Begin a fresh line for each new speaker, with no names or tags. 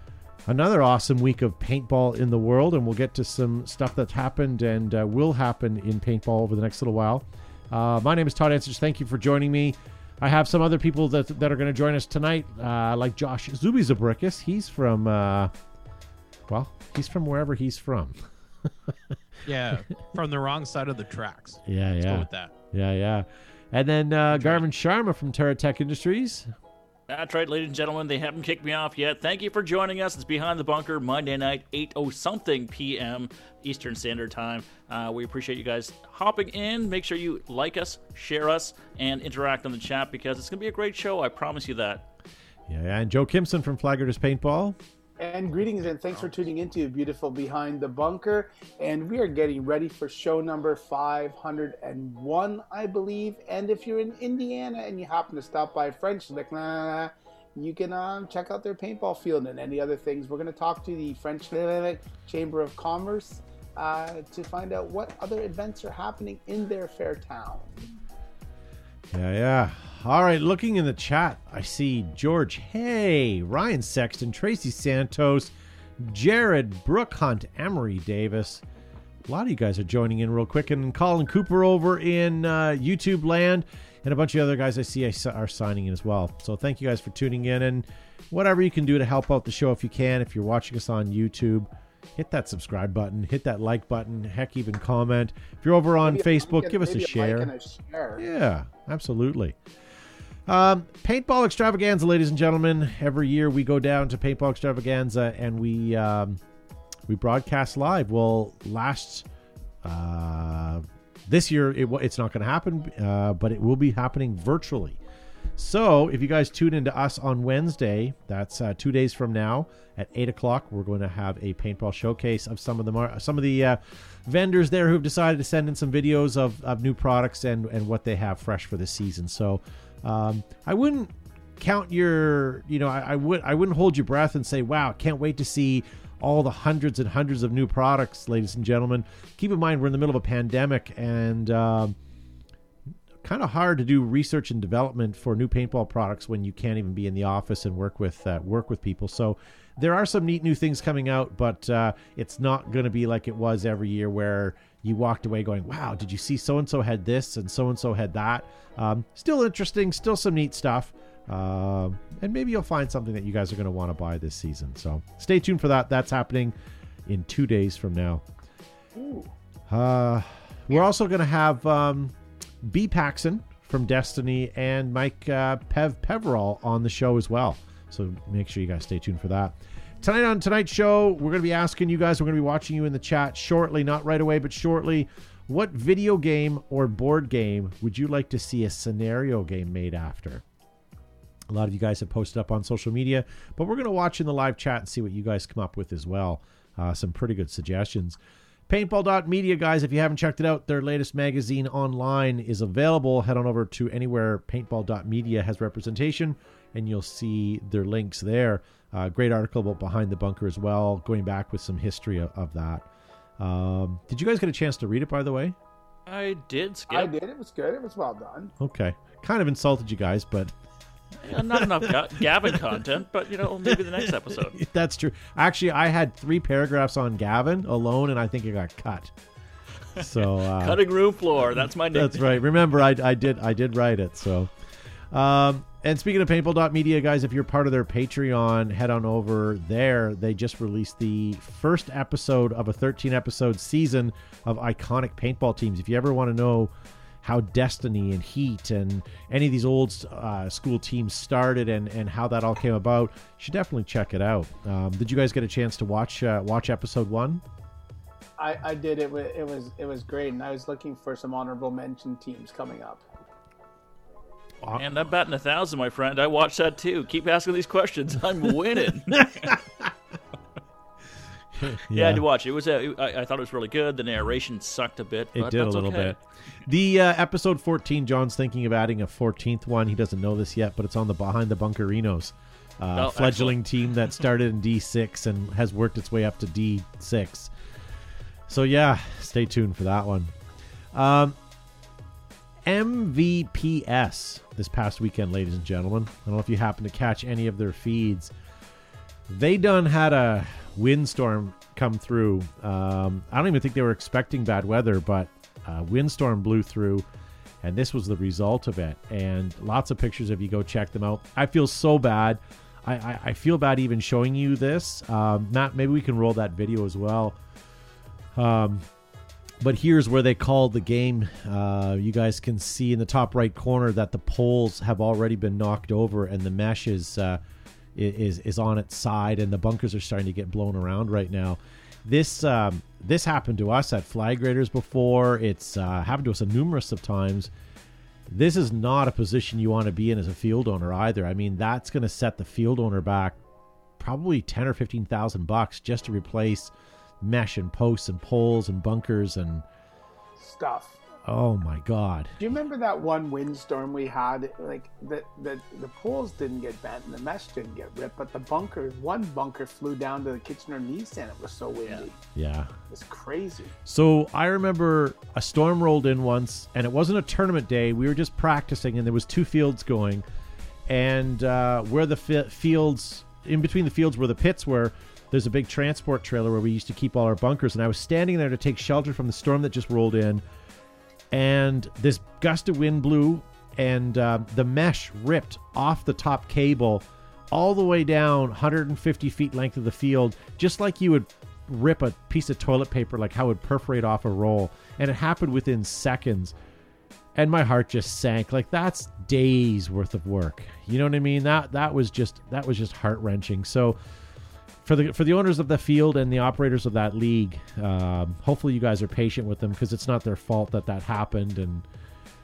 another awesome week of paintball in the world, and we'll get to some stuff that's happened and uh, will happen in paintball over the next little while. Uh, my name is Todd Ansich. Thank you for joining me. I have some other people that, that are going to join us tonight, uh, like Josh Zuby Zabrikis. He's from, uh, well, he's from wherever he's from.
Yeah, from the wrong side of the tracks.
Yeah,
Let's
yeah.
go with that.
Yeah, yeah. And then uh, Gavin Sharma from Terra Tech Industries.
That's right, ladies and gentlemen. They haven't kicked me off yet. Thank you for joining us. It's Behind the Bunker, Monday night, 8 something p.m. Eastern Standard Time. Uh, we appreciate you guys hopping in. Make sure you like us, share us, and interact on the chat because it's going to be a great show. I promise you that.
Yeah, yeah. And Joe Kimson from Flag Raiders Paintball.
And greetings and thanks for tuning into beautiful Behind the Bunker. And we are getting ready for show number 501, I believe. And if you're in Indiana and you happen to stop by French Lick, nah, you can um, check out their paintball field and any other things. We're going to talk to the French Chamber of Commerce uh, to find out what other events are happening in their fair town.
Yeah, yeah. All right, looking in the chat, I see George Hay, Ryan Sexton, Tracy Santos, Jared Brook Hunt, Emery Davis. A lot of you guys are joining in real quick, and Colin Cooper over in uh, YouTube land, and a bunch of other guys I see are signing in as well. So thank you guys for tuning in, and whatever you can do to help out the show if you can. If you're watching us on YouTube, hit that subscribe button, hit that like button, heck, even comment. If you're over on
Maybe
Facebook, give us a share.
a share.
Yeah, absolutely. Um, paintball extravaganza, ladies and gentlemen. Every year we go down to paintball extravaganza and we um, we broadcast live. Well, last uh, this year it, it's not going to happen, uh, but it will be happening virtually. So if you guys tune into us on Wednesday, that's uh, two days from now at eight o'clock, we're going to have a paintball showcase of some of the mar- some of the uh, vendors there who've decided to send in some videos of, of new products and and what they have fresh for the season. So um, I wouldn't count your you know I, I would I wouldn't hold your breath and say wow can't wait to see all the hundreds and hundreds of new products, ladies and gentlemen. Keep in mind we're in the middle of a pandemic and. Um, kind of hard to do research and development for new paintball products when you can't even be in the office and work with uh, work with people. So there are some neat new things coming out, but uh, it's not going to be like it was every year where you walked away going, "Wow, did you see so and so had this and so and so had that?" Um, still interesting, still some neat stuff. Um and maybe you'll find something that you guys are going to want to buy this season. So stay tuned for that. That's happening in two days from now. Uh, we're also going to have um, B. Paxson from Destiny and Mike uh, Pev Peverall on the show as well. So make sure you guys stay tuned for that. Tonight on tonight's show, we're going to be asking you guys, we're going to be watching you in the chat shortly, not right away, but shortly. What video game or board game would you like to see a scenario game made after? A lot of you guys have posted up on social media, but we're going to watch in the live chat and see what you guys come up with as well. Uh, some pretty good suggestions. Paintball.media, guys, if you haven't checked it out, their latest magazine online is available. Head on over to anywhere paintball.media has representation, and you'll see their links there. Uh, great article about Behind the Bunker as well, going back with some history of, of that. Um, did you guys get a chance to read it, by the way?
I did, Skip.
I did. It was good. It was well done.
Okay. Kind of insulted you guys, but
Yeah, not enough Ga- Gavin content, but you know, maybe the next episode.
That's true. Actually, I had three paragraphs on Gavin alone, and I think it got cut. So uh,
Cutting room floor. That's my name.
That's right. Remember, I, I did I did write it. So, um, and speaking of paintball.media, guys, if you're part of their Patreon, head on over there. They just released the first episode of a 13 episode season of iconic paintball teams. If you ever want to know how Destiny and Heat and any of these old uh, school teams started and, and how that all came about, you should definitely check it out. Um, did you guys get a chance to watch uh, watch episode one?
I, I did. It it was it was great, and I was looking for some honorable mention teams coming up.
And I'm batting a thousand, my friend. I watched that too. Keep asking these questions. I'm winning. yeah. I had to watch it. It was a, I, I thought it was really good. The narration sucked a bit.
It
but
did a little
okay.
bit. The uh, episode 14, John's thinking of adding a 14th one. He doesn't know this yet, but it's on the Behind the Bunkerinos. Uh,
Oh,
fledgling team that started in D6 and has worked its way up to D6. So, yeah, stay tuned for that one. Um, MVPS this past weekend, ladies and gentlemen. I don't know if you happen to catch any of their feeds. They done had a windstorm come through. Um, I don't even think they were expecting bad weather, but a windstorm blew through, and this was the result of it. And lots of pictures if you go check them out. I feel so bad. I, I, I feel bad even showing you this. Um, Matt, maybe we can roll that video as well. Um, but here's where they called the game. Uh, you guys can see in the top right corner that the poles have already been knocked over and the mesh is uh, is is on its side and the bunkers are starting to get blown around right now. This um, this happened to us at flag raiders before. It's uh, happened to us a numerous of times. This is not a position you want to be in as a field owner either. I mean, that's going to set the field owner back probably ten or fifteen thousand bucks just to replace mesh and posts and poles and bunkers and
Stuff.
oh my god
Do you remember that one windstorm we had? Like the the the poles didn't get bent and the mesh didn't get ripped, but the bunker, one bunker flew down to the Kitchener Nissan. It was so windy.
yeah
It's crazy.
so i remember a storm rolled in once and it wasn't a tournament day we were just practicing and there was two fields going and uh, where the fi- fields in between the fields where the pits were there's a big transport trailer where we used to keep all our bunkers and i was standing there to take shelter from the storm that just rolled in. And this gust of wind blew and uh, the mesh ripped off the top cable all the way down 150 feet length of the field just like you would rip a piece of toilet paper like how it would perforate off a roll. And it happened within seconds. And my heart just sank. Like that's days worth of work. You know what i mean? That that was just that was just heart-wrenching. So for the for the owners of the field and the operators of that league, um, hopefully you guys are patient with them because it's not their fault that that happened, and